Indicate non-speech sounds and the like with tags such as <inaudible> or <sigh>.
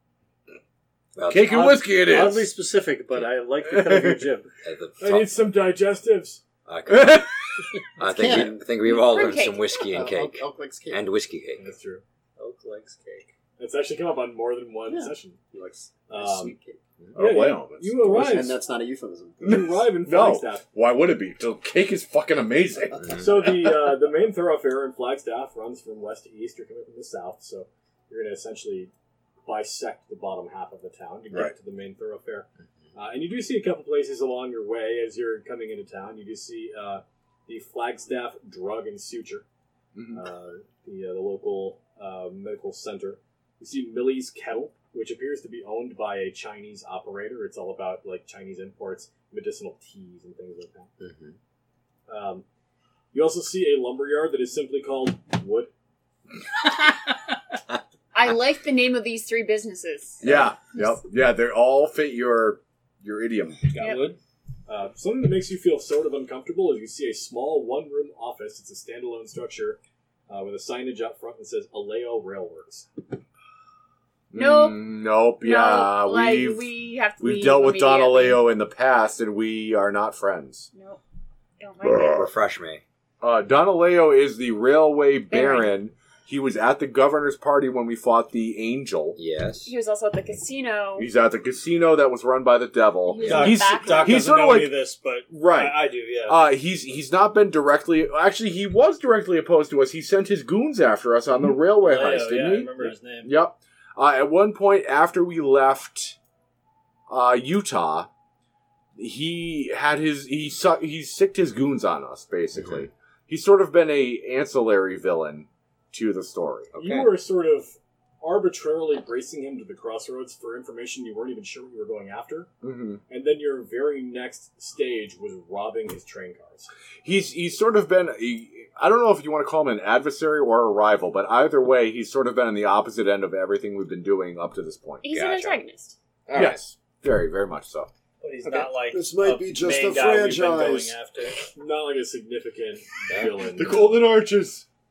Well, Cake and Odd- whiskey it Oddly is. specific, but I like the cut of <laughs> your jib. uh, the I need some digestives. I, Oh, could- I think we, I think we've all Fruit learned cake. some whiskey and cake Elk likes cake. and whiskey cake. That's true. Oak likes cake. It's actually come up on more than one Yeah. session. he likes Um, sweet cake. Oh, Yeah, wow. You, you arrive. And that's not a euphemism. you arrive <laughs> in No. Flagstaff. Why would it be? The cake is fucking amazing. So the uh, the main thoroughfare in Flagstaff runs from west to east. You're coming from the south, so you're going to essentially bisect the bottom half of the town to get Right. to the main thoroughfare. Uh, and you do see a couple places along your way as you're coming into town. You do see uh, the Flagstaff Drug and Suture, Mhm. uh, the, uh, the local uh, medical center. You see Millie's Kettle, which appears to be owned by a Chinese operator. It's all about like Chinese imports, medicinal teas, and things like that. Um, you also see a lumberyard that is simply called Wood. I like the name of these three businesses. Yeah. Yep. Yeah. They all fit your your idiom. Yep. wood. Uh, something that makes you feel sort of uncomfortable is you see a small one room office. It's a standalone structure uh, with a signage up front that says Aleo Railworks. Nope. Mm, nope. No, Yeah. like, we've we've, we have to leave dealt with Don immediately. Aleo in the past, and we are not friends. Nope. Don't like it. Refresh me. Uh, Donaleo is the railway Baron. baron. He was at the governor's party when we fought the angel. Yes. He was also at the casino. He's at the casino that was run by the devil. He's Doc, in the He's- Doc back doesn't room. he's sorta know like- any of this, but Right. I, I do. Yeah. Uh, he's he's not been directly. Actually, he was directly opposed to us. He sent his goons after us on the railway Leo, heist, Oh, yeah, didn't I he? remember his name. Yep. Uh, at one point after we left uh, Utah, he had his he su- he sicked his goons on us. Basically, Mm-hmm. he's sort of been a ancillary villain to the story. Okay. You were sort of arbitrarily bracing him to the crossroads for information you weren't even sure what you were going after, hmm and then your very next stage was robbing his train cars. He's he's sort of been a, I don't know if you want to call him an adversary or a rival, but either way, he's sort of been on the opposite end of everything we've been doing up to this point. He's an Gotcha. antagonist. All right. yes, very very much so. But he's Okay. not like This might a be just main a guy we've been going franchise. after. Not like a significant villain. Arches.